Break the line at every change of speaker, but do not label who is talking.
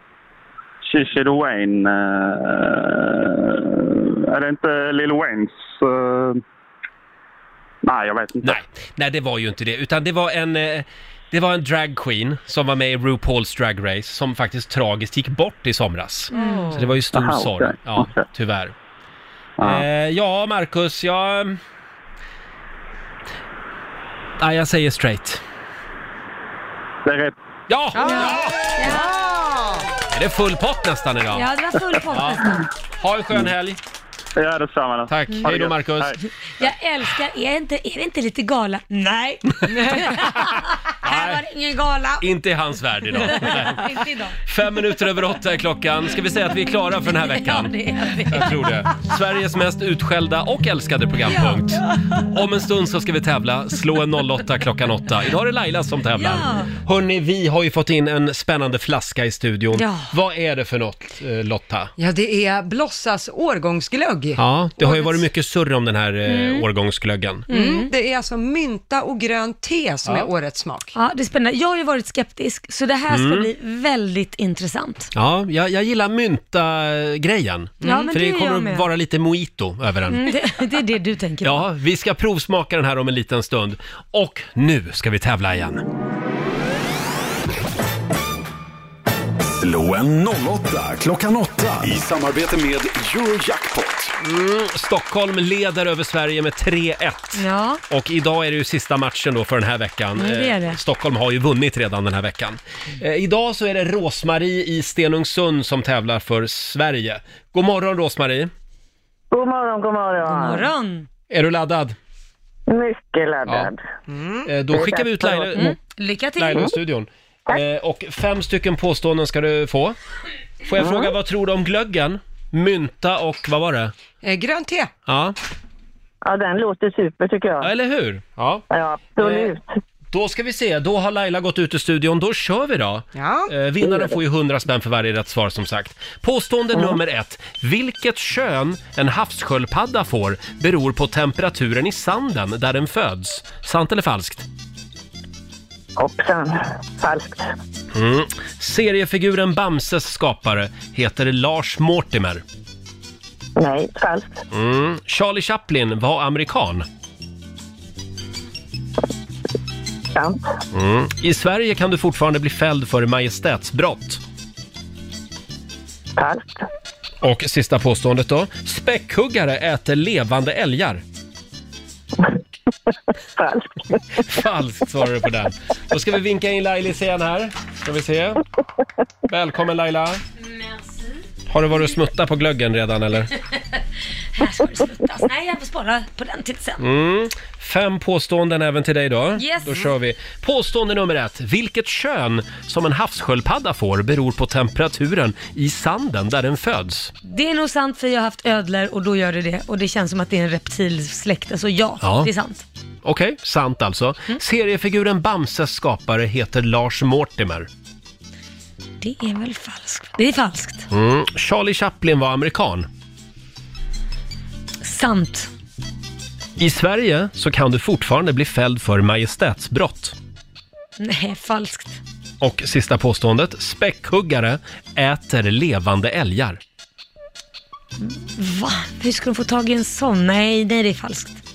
Shishi the Wayne. Eh, är det inte Lil Waynes? Eh, nej, jag vet inte.
Nej, nej det var ju inte det. Utan det var en... Eh, det var en drag queen som var med i RuPaul's Drag Race som faktiskt tragiskt gick bort i somras. Så det var ju stor
Mm. Aha, okej.
sorg. Ja,
Okej.
tyvärr.
Ja.
Eh, ja, Marcus, jag... Nej, jag säger straight.
Det är rätt.
Ja!
Ja.
Är det full pott nästan idag?
ja, det var full pott nästan.
Ha en skön helg.
Ja, detsamma. då.
Tack.
Mm.
Ha det
Hej då
gött.
Marcus.
Hej.
Jag älskar, är, inte, är det inte lite gala? Nej. här var det ingen gala.
Inte i hans värld idag.
Inte idag.
Fem minuter över åtta är klockan. Ska vi säga att vi är klara för den här
Ja,
veckan?
det är det.
Jag tror det. Sveriges mest utskällda och älskade programpunkt. Om en stund så ska vi tävla. Slå en 08 klockan 8. Idag är det Laila som tävlar.
Ja.
Hörni, vi har ju fått in en spännande flaska i studion.
Ja.
Vad är det för något, eh, Lotta?
Ja, det är Blossas årgångsglögg.
Ja, det har ju varit mycket surr om den här eh, årgångsglöggen.
Mm. Det är alltså mynta och grönt te som är årets smak.
Ja, det är spännande. Jag har ju varit skeptisk, så det här ska
Mm.
bli väldigt intressant.
Ja, jag, jag gillar mynta-grejen.
Ja, men
För det
det är jag
kommer
med.
att vara lite mojito över den.
Mm, det, det är det du tänker på.
Ja, vi ska provsmaka den här om en liten stund. Och nu ska vi tävla igen.
Slå en 08 klockan 8 i samarbete med Eurojackpot.
Stockholm leder över Sverige med 3-1.
Ja.
Och idag är det ju sista matchen då för den här veckan.
Mm, det är det.
Eh, Stockholm har ju vunnit redan den här veckan. Eh, idag så är det Rosmarie i Stenungsund som tävlar för Sverige. God morgon Rosmarie!
God morgon, god morgon. God
morgon.
Är du laddad?
Mycket laddad.
Eh, Då skickar vi ut Laila,
Mm. Lycka till.
Laila i studion. Eh, och fem stycken påståenden ska du få. Får jag
Mm.
fråga, vad tror du om glöggen? Mynta och vad var det?
Eh, grönt te.
Ja,
Ja, den låter super tycker jag.
eller Eh. hur? Ja, absolut. Då ska vi se, då har Laila gått ut ur studion, då kör vi då. Eh, vinnaren får ju 100 spänn för varje rätt svar som sagt. Påstående nummer ett. Vilket kön en havssköldpadda får beror på temperaturen i sanden där den föds. Sant eller falskt?
Hoppsan. Falskt.
Mm. Seriefiguren Bamses skapare heter Lars Mortimer.
Nej, falskt.
Mm. Charlie Chaplin var amerikan.
Sant.
Mm. I Sverige kan du fortfarande bli fälld för majestätsbrott.
Falskt.
Och sista påståendet då. Späckhuggare äter levande älgar. Falskt. Falskt svarar du på den. Då ska vi vinka in Lailis igen här. Ska vi se. Välkommen Laila. Har du varit och smuttat på glöggen redan eller?
Här ska det sluttas. Nej, jag får spara på den till sen.
Mm. Fem påståenden även till dig då.
Yes.
Då kör vi. Påstående nummer ett. Vilket kön som en havssköldpadda får beror på temperaturen i sanden där den föds.
Det är nog sant för jag har haft ödlor och då gör det det. Och det känns som att det är en reptilsläkt. Alltså ja,
Ja.
det är sant.
Okej, sant alltså. Seriefiguren Bamses skapare heter Lars Mortimer.
Det är väl falskt? Det är falskt.
Mm. Charlie Chaplin var amerikan.
Sant.
I Sverige så kan du fortfarande bli fälld för majestätsbrott.
Nej, falskt.
Och sista påståendet. Späckhuggare äter levande älgar.
Va? Hur ska de få tag i en sån? Nej, nej det är falskt.